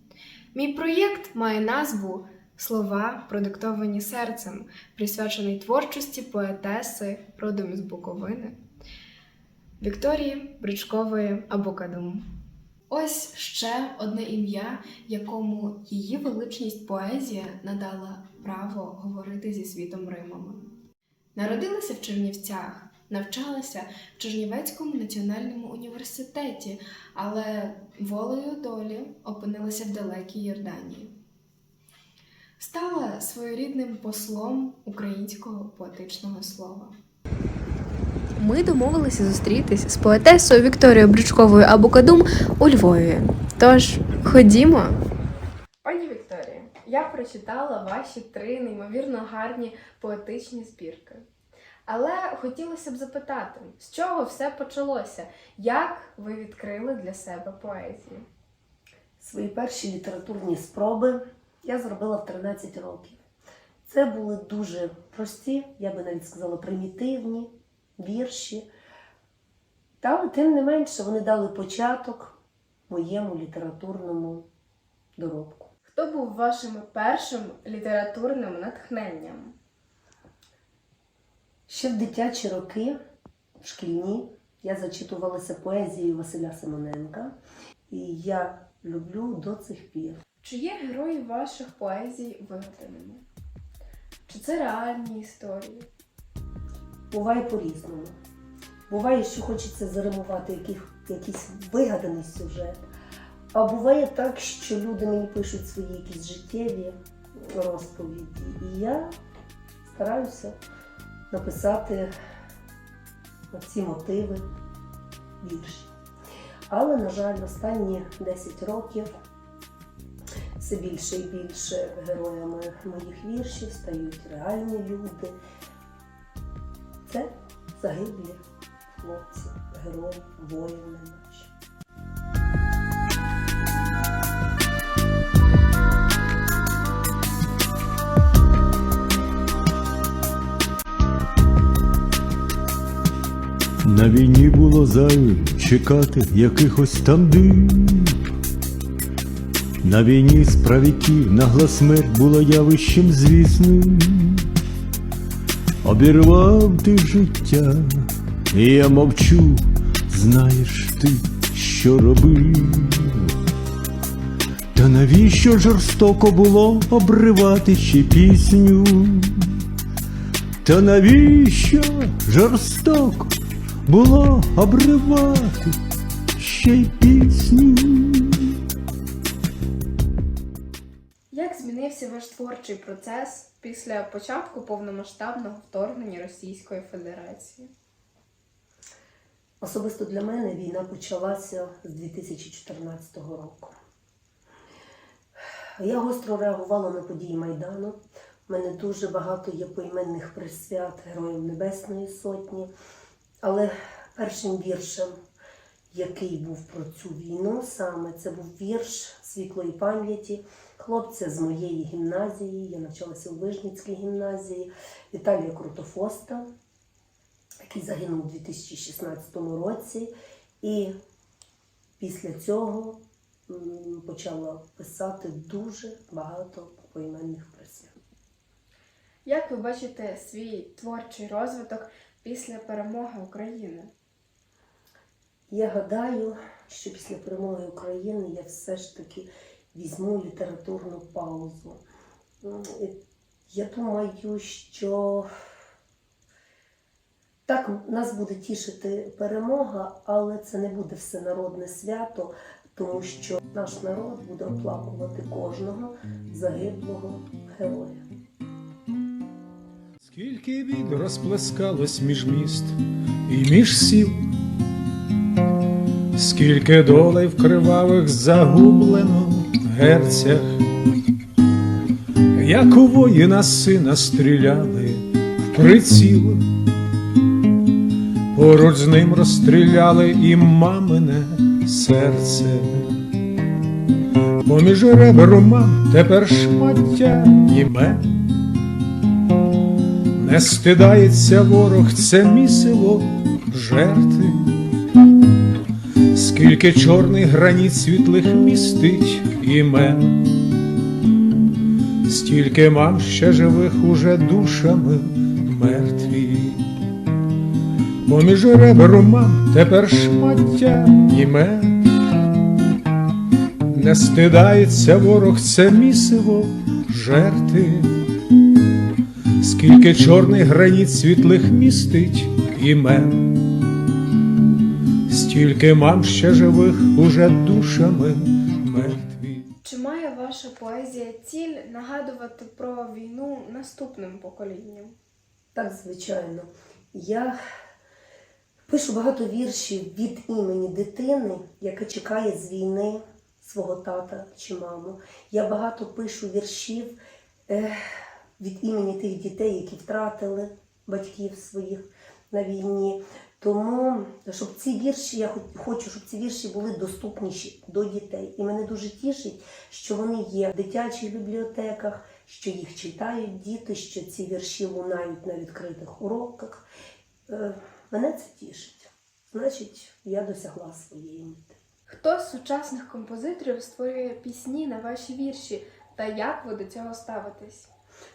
Мій проєкт має назву Слова, продиктовані серцем, присвячений творчості поетеси родом із Буковини Вікторії Бричкової Абокадум. Ось ще одне ім'я, якому її величність поезія надала право говорити зі світом Римами. Народилася в Чернівцях, навчалася в Чернівецькому національному університеті, але волею долі опинилася в далекій Йорданії. Стала своєрідним послом українського поетичного слова. Ми домовилися зустрітись з поетесою Вікторією Брючковою Абукадум у Львові. Тож ходімо. Пані Вікторія, я прочитала ваші три неймовірно гарні поетичні збірки. Але хотілося б запитати, з чого все почалося? Як ви відкрили для себе поезію? Свої перші літературні спроби я зробила в 13 років. Це були дуже прості, я би навіть сказала, примітивні вірші. Та тим не менше вони дали початок моєму літературному доробку. Хто був вашим першим літературним натхненням? Ще в дитячі роки, в шкільні, я зачитувалася поезією Василя Симоненка, і я люблю до цих пір. Чи є герої ваших поезій вигаданими? Чи це реальні історії? Буває по-різному. Буває, що хочеться заримувати яких, якийсь вигаданий сюжет. А буває так, що люди мені пишуть свої якісь життєві розповіді. І я стараюся написати ці мотиви вірші. Але, на жаль, останні 10 років все більше і більше героями моїх віршів стають реальні люди. Це загиблі хлопці, герої, воїни наші. На війні було зайвим чекати якихось там див. На війні з правіків нагла смерть була явищем звісним. Обірвав ти життя, і я мовчу, знаєш ти, що робив. Та навіщо жорстоко було обривати ще пісню? Та навіщо жорстоко було обривати ще й пісню? Змінився ваш творчий процес після початку повномасштабного вторгнення Російської Федерації? Особисто для мене війна почалася з 2014 року. Я гостро реагувала на події Майдану. У мене дуже багато є поіменних присвят Героям Небесної Сотні. Але першим віршем, який був про цю війну, саме це був вірш світлої пам'яті хлопця з моєї гімназії. Я навчалася у Вижницькій гімназії Віталія Крутофоста, який загинув у 2016 році. І після цього почала писати дуже багато поіменних присвят. Як ви бачите свій творчий розвиток після перемоги України? Я гадаю, що після перемоги України я все ж таки візьму літературну паузу. Я думаю, що так нас буде тішити перемога, але це не буде всенародне свято, тому що наш народ буде оплакувати кожного загиблого героя. Скільки бід розплескалось між міст і між сіл, скільки долей в кривавих загублено герцях, як у воїна сина стріляли в приціл, поруч з ним розстріляли і мамине серце. поміж ребер тепер шмаття імен. Не стидається ворог, це місиво жерти, скільки чорний граніт світлих містить імен, стільки мам ще живих уже душами мертві. Поміж ребер мам тепер шмаття імен. Не стидається ворог, це місиво жерти, скільки чорний граніт світлих містить імен, стільки мам ще живих уже душами мертві. Чи має ваша поезія ціль нагадувати про війну наступним поколінням? Так, звичайно. Я пишу багато віршів від імені дитини, яка чекає з війни свого тата чи маму. Я багато пишу віршів е, від імені тих дітей, які втратили батьків своїх на війні. Тому, щоб ці вірші, я хочу, щоб ці вірші були доступніші до дітей. І мене дуже тішить, що вони є в дитячих бібліотеках, що їх читають діти, що ці вірші лунають на відкритих уроках. Е, Мене це тішить. Значить, я досягла своєї мети. Хто з сучасних композиторів створює пісні на ваші вірші та як ви до цього ставитесь?